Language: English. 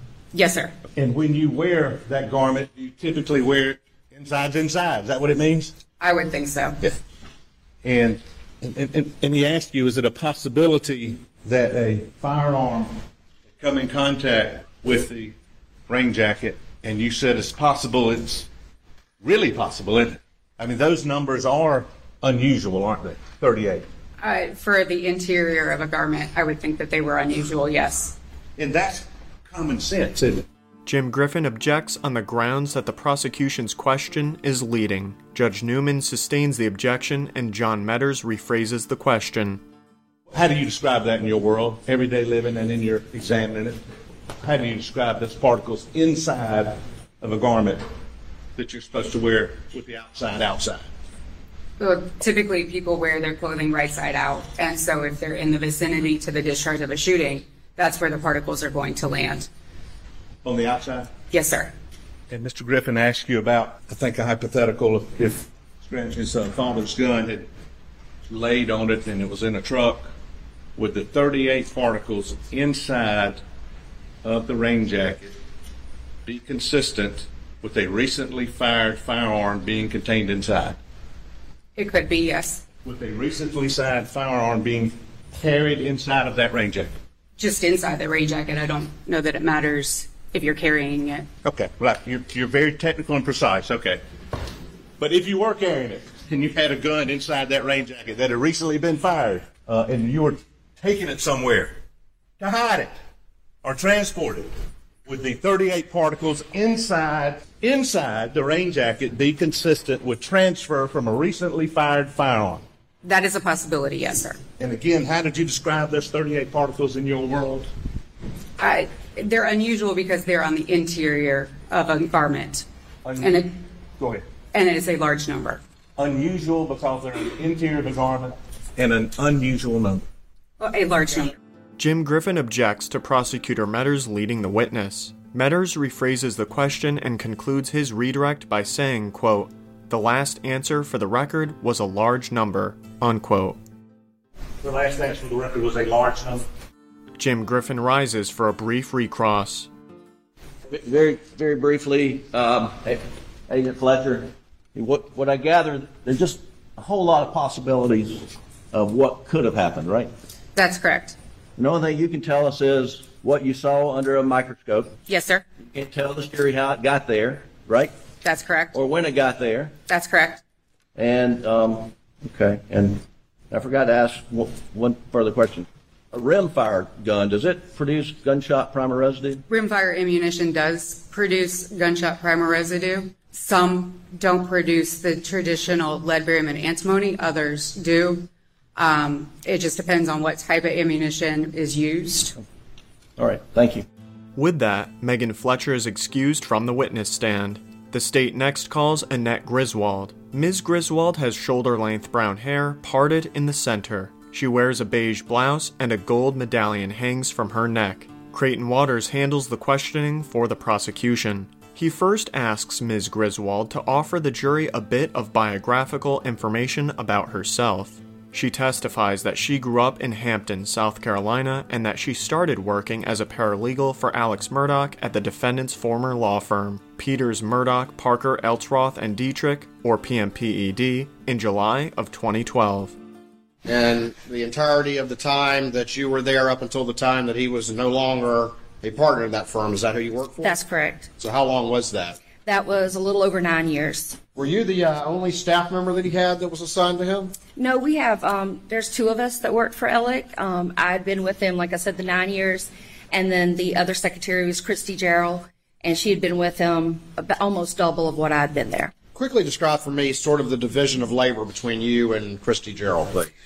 Yes, sir. And when you wear that garment, you typically wear it inside's inside. Is that what it means? I would think so. And, and, and, and he asked you, is it a possibility that a firearm come in contact with the rain jacket? And you said it's possible, it's really possible, isn't it? I mean, those numbers are unusual, aren't they? 38. Uh, for the interior of a garment, I would think that they were unusual, yes. And that's common sense, isn't it? Jim Griffin objects on the grounds that the prosecution's question is leading. Judge Newman sustains the objection, and John Meadors rephrases the question. How do you describe that in your world, everyday living, and in your examining it? How do you describe those particles inside of a garment that you're supposed to wear with the outside outside? Well, typically, people wear their clothing right side out, and so if they're in the vicinity to the discharge of a shooting, that's where the particles are going to land. On the outside? Yes, sir. And Mr. Griffin asked you about, I think, a hypothetical if, if Scranton's uh, father's gun had laid on it and it was in a truck, with the 38 particles inside of the rain jacket be consistent with a recently fired firearm being contained inside? It could be, yes. With a recently fired firearm being carried inside of that rain jacket? Just inside the rain jacket, I don't know that it matters if you're carrying it. Okay, right. You're, you're very technical and precise. Okay. But if you were carrying it and you had a gun inside that rain jacket that had recently been fired, uh, and you were taking it somewhere to hide it or transport it, would the 38 particles inside inside the rain jacket be consistent with transfer from a recently fired firearm? That is a possibility, yes, sir. And again, how did you describe those 38 particles in your world? I, they're unusual because they're on the interior of a garment, and it, Go ahead. and it is a large number. Unusual because they're in the interior of the garment and an unusual number. Well, A large number. Jim Griffin objects to Prosecutor Meadors leading the witness. Meadors rephrases the question and concludes his redirect by saying, quote, The last answer for the record was a large number, unquote. The last answer for the record was a large number. Jim Griffin rises for a brief recross. very, very briefly, um, Agent Fletcher, what, what I gather, there's just a whole lot of possibilities of what could have happened, right? That's correct. The only thing you can tell us is what you saw under a microscope. Yes, sir. You can't tell the jury how it got there, right? That's correct. Or when it got there. That's correct. And, um, okay, and I forgot to ask one, one further question. A rimfire gun, does it produce gunshot primer residue? Rimfire ammunition does produce gunshot primer residue. Some don't produce the traditional lead, barium, and antimony. Others do. Um, it just depends on what type of ammunition is used. All right, thank you. With that, Megan Fletcher is excused from the witness stand. The state next calls Annette Griswold. Ms. Griswold has shoulder length brown hair parted in the center. She wears a beige blouse and a gold medallion hangs from her neck. Creighton Waters handles the questioning for the prosecution. He first asks Ms. Griswold to offer the jury a bit of biographical information about herself. She testifies that she grew up in Hampton, South Carolina, and that she started working as a paralegal for Alex Murdaugh at the defendant's former law firm, Peters Murdaugh, Parker, Eltzroth, and Detrick, or PMPED, in July of 2012. And the entirety of the time that you were there up until the time that he was no longer a partner in that firm, is that who you worked for? That's correct. So how long was that? That was a little over nine years. Were you the uh, only staff member that he had that was assigned to him? No, we have, um, there's two of us that worked for Ellick. Um, I'd been with him, like I said, the nine years. And then the other secretary was Christy Gerald, and she had been with him about almost double of what I'd been there. Quickly describe for me sort of the division of labor between you and Christy Gerald, please.